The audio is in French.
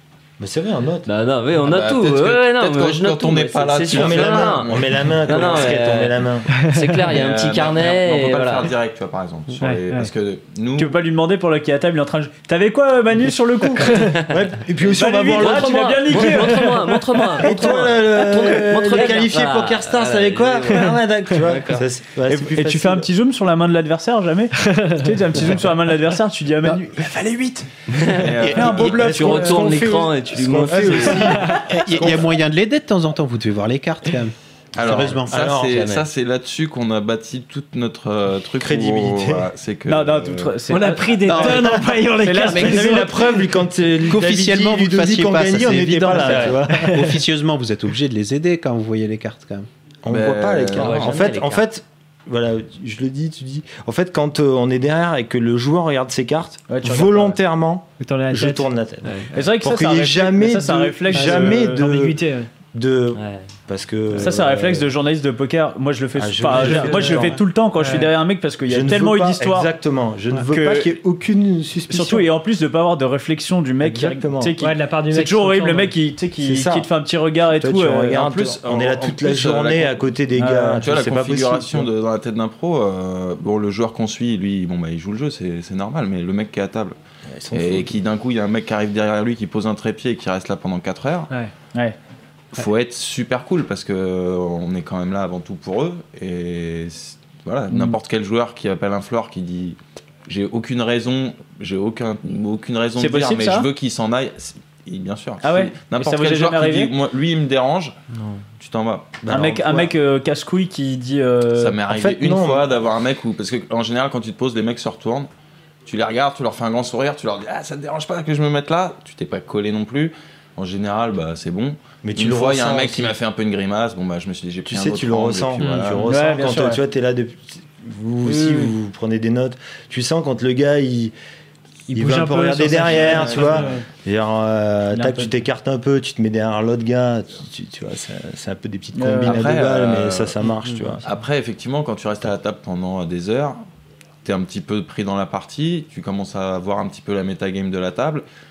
Mais c'est vrai, hein. on note. Bah Non, non, oui, on Ah note bah, tout. peut-être que- Ouais, ouais, non, peut-être mais quand- je note quand tout, on n'est mais pas c'est- là, c'est tu sûr. on met la Non, main. non, On met la main Non, quand non, on skate, mais- on met la main. C'est clair, il y a un Mais, euh, petit mais On carnet. peut et pas voilà. le faire direct, tu vois, par exemple. sur Ouais, les- ouais. Parce que nous, Tu peux pas lui demander pour le qui est à table, il est en train de. T'avais quoi, euh, Manu, sur le coup Ouais, et puis aussi, on Allez, va voir vite, l'autre. tu m'as bien niqué. Montre-moi, montre-moi. Et toi, montre-moi. Euh, le, Montre-le, montre montre-le. le qualifié Ah, Poker Stars, ah, t'avais quoi oui, oui, oui. Ah, ouais, d'accord. Tu vois, ça, c'est- ouais, Et, c'est plus et tu facile. fais un petit zoom sur la main de l'adversaire, jamais Tu sais, t'as un petit zoom sur la main de l'adversaire, tu dis à Manu, il fallait 8 euh, Fais un beau et- bluff Tu quoi. retournes l'écran et tu lui Ce qu'on montres. fait aussi, Il y, a- il y a moyen de l'aider de temps en temps, vous devez voir les cartes quand même. Alors, Sérieusement. ça, Alors, c'est, jamais. ça, c'est là-dessus qu'on a bâti toute notre euh, truc. Crédibilité. où, voilà, c'est que, Non, non, tout- euh, c'est- On a pris des Non, mais- tonnes en payant les C'est là, cartes. c'est- Mais vous avez vous- la preuve, lui, quand euh, Qu'officiellement, vous ne David le fassiez Ludovic ont pas, ça gagné, c'est on n'était évident. pas là, tu vois. ça. Officieusement, vous êtes obligé de les aider quand vous voyez les cartes quand même. On Ben, voit pas les on cartes. voit Bah, En jamais les fait, en cartes. fait, voilà, je le dis, tu dis. En fait, quand euh, on est derrière et que le joueur regarde ses cartes, Ouais, tu regardes pas, ouais. volontairement, Mais t'en as la je tête. tourne la tête. Ouais. Et C'est vrai que Pour ça, c'est qu'il un y ait réflexe- jamais mais ça, c'est un de- réflexe. jamais euh, de- Ambiguïté. ouais. De Ouais. parce que Ça, c'est un euh, réflexe de journaliste de poker. Moi, je le fais. Ah, je- enfin, je- je- moi, je le fais tout le temps quand je suis Ouais. derrière un mec parce qu'il y je a ne tellement veux eu pas- d'histoires. Exactement. Je ne veux que- pas qu'il y ait aucune suspicion. Surtout, et en plus de pas avoir de réflexion du mec qui- Exactement. tu sais, qui. Ouais, de la part du mec. C'est toujours qui horrible le s'entend, mec qui, tu sais, qui, C'est ça. qui te fait un petit regard et Toi, tout. tu euh, et regardes, en plus, on est en là toute plus, la journée euh, la- à côté des Ah, gars. tu vois, la c'est pas possible. configuration de- dans la tête d'un pro, euh, bon, le joueur qu'on suit, lui, bon, bah, il joue le jeu, c'est, c'est normal, mais le mec qui est à table, Ils sont et, fous. qui d'un coup, il y a un mec qui arrive derrière lui, qui pose un trépied et qui reste là pendant 4 heures, Ouais. Ouais. faut être super cool parce que euh, on est quand même là avant tout pour eux, et c'est- voilà, Mm. n'importe quel joueur qui appelle un floor qui dit j'ai aucune raison, j'ai aucun, aucune raison C'est de dire, possible, mais ça je veux qu'il s'en aille, c'est- et bien sûr. Ah ouais Si Et ça N'importe vous est quel joueur jamais qui dit, arrivé moi, lui, il me dérange, tu t'en vas. Bah, un mec, un mec euh, casse-couille qui dit. euh, Ça m'est arrivé fait, une non. fois d'avoir un mec où. Parce qu'en général, quand tu te poses, les mecs se retournent, tu les regardes, tu leur fais un grand sourire, tu leur dis Ah, ça te dérange pas que je me mette là Tu t'es pas collé non plus. En général, bah, c'est bon. Mais une fois, il y a un ressens mec aussi. qui m'a fait un peu une grimace. Bon, bah, je me suis dit J'ai Tu pris un sais, autre tu le angle, et ressens. puis voilà. Tu le Ouais, ressens bien quand sûr, euh, ouais. tu vois, t'es là depuis. Vous Oui, aussi, oui. vous prenez des notes. Tu sens quand le gars, il. Il, Il bouge veut un un peu peu regarder sur sa derrière, chaise, tu vois. euh, C'est-à-dire, euh, Il a un tac, peu- tu t'écartes un peu, tu te mets derrière l'autre gars, tu, tu- tu vois, c'est c'est un peu des petites Euh, combines à après, deux balles, euh, mais ça, ça marche, tu vois. Après, effectivement, quand tu restes à la table pendant euh, des heures, t'es un petit peu pris dans la partie, tu commences à voir un petit peu la métagame de la table.